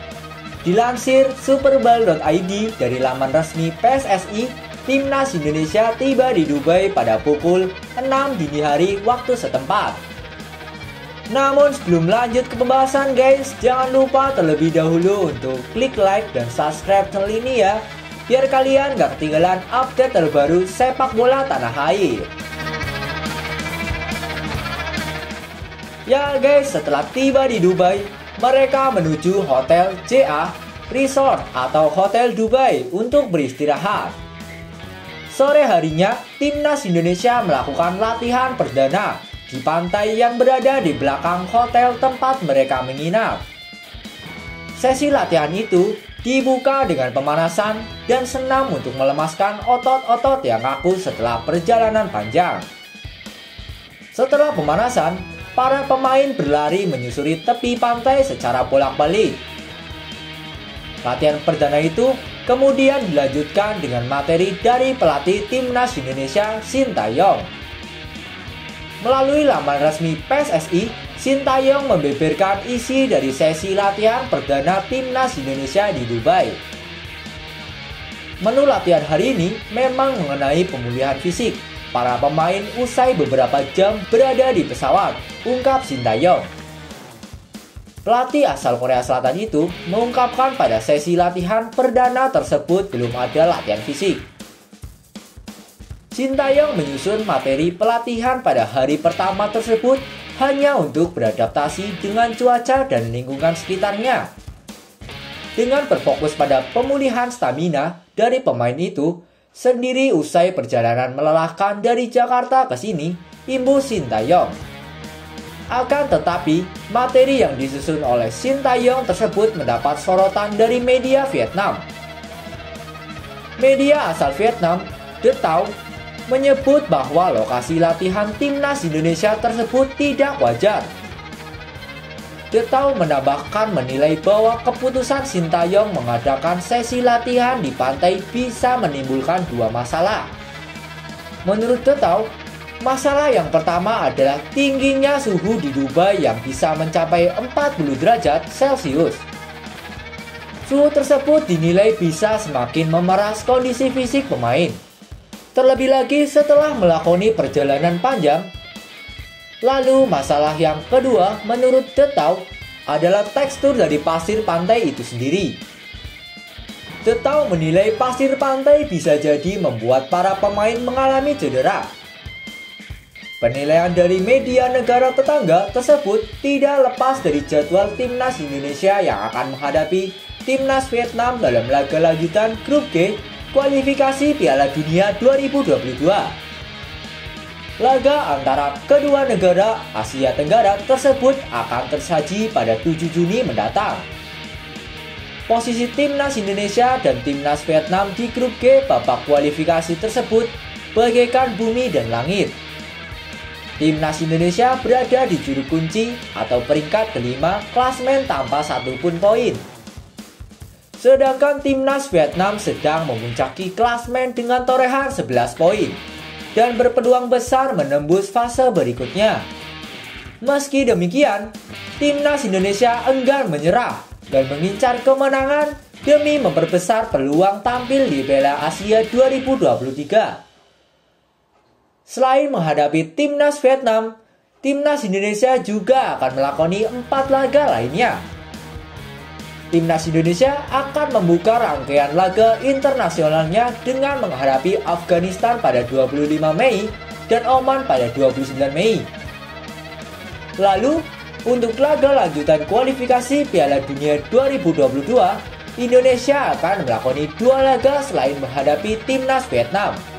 Dilansir superball.id dari laman resmi PSSI, Timnas Indonesia tiba di Dubai pada pukul 6 dini hari waktu setempat. Namun sebelum lanjut ke pembahasan guys, jangan lupa terlebih dahulu untuk klik like dan subscribe channel ini ya biar kalian gak ketinggalan update terbaru sepak bola tanah air. Ya guys, setelah tiba di Dubai, mereka menuju Hotel JA Resort atau Hotel Dubai untuk beristirahat. Sore harinya, timnas Indonesia melakukan latihan perdana di pantai yang berada di belakang hotel tempat mereka menginap. Sesi latihan itu dibuka dengan pemanasan dan senam untuk melemaskan otot-otot yang kaku setelah perjalanan panjang. Setelah pemanasan, para pemain berlari menyusuri tepi pantai secara bolak-balik. Latihan perdana itu kemudian dilanjutkan dengan materi dari pelatih timnas Indonesia Sintayong. Melalui laman resmi PSSI, Sintayong membeberkan isi dari sesi latihan perdana timnas Indonesia di Dubai. Menu latihan hari ini memang mengenai pemulihan fisik. Para pemain usai beberapa jam berada di pesawat, ungkap Sintayong. Pelatih asal Korea Selatan itu mengungkapkan pada sesi latihan perdana tersebut belum ada latihan fisik. Sintayong menyusun materi pelatihan pada hari pertama tersebut hanya untuk beradaptasi dengan cuaca dan lingkungan sekitarnya. Dengan berfokus pada pemulihan stamina dari pemain itu, sendiri usai perjalanan melelahkan dari Jakarta ke sini, Imbu Sintayong. Akan tetapi, materi yang disusun oleh Sintayong tersebut mendapat sorotan dari media Vietnam. Media asal Vietnam, The Tao, menyebut bahwa lokasi latihan timnas Indonesia tersebut tidak wajar. Detau menambahkan menilai bahwa keputusan Sintayong mengadakan sesi latihan di pantai bisa menimbulkan dua masalah. Menurut Detau, masalah yang pertama adalah tingginya suhu di Dubai yang bisa mencapai 40 derajat Celcius. Suhu tersebut dinilai bisa semakin memeras kondisi fisik pemain. Terlebih lagi setelah melakoni perjalanan panjang. Lalu masalah yang kedua menurut Detau adalah tekstur dari pasir pantai itu sendiri. Detau menilai pasir pantai bisa jadi membuat para pemain mengalami cedera. Penilaian dari media negara tetangga tersebut tidak lepas dari jadwal timnas Indonesia yang akan menghadapi timnas Vietnam dalam laga lanjutan grup G kualifikasi Piala Dunia 2022. Laga antara kedua negara Asia Tenggara tersebut akan tersaji pada 7 Juni mendatang. Posisi timnas Indonesia dan timnas Vietnam di grup G babak kualifikasi tersebut bagaikan bumi dan langit. Timnas Indonesia berada di juru kunci atau peringkat kelima klasmen tanpa satupun poin Sedangkan timnas Vietnam sedang memuncaki klasmen dengan torehan 11 poin dan berpeluang besar menembus fase berikutnya. Meski demikian, timnas Indonesia enggan menyerah dan mengincar kemenangan demi memperbesar peluang tampil di Piala Asia 2023. Selain menghadapi timnas Vietnam, timnas Indonesia juga akan melakoni empat laga lainnya Timnas Indonesia akan membuka rangkaian laga internasionalnya dengan menghadapi Afghanistan pada 25 Mei dan Oman pada 29 Mei. Lalu, untuk laga lanjutan kualifikasi Piala Dunia 2022, Indonesia akan melakoni dua laga selain menghadapi timnas Vietnam.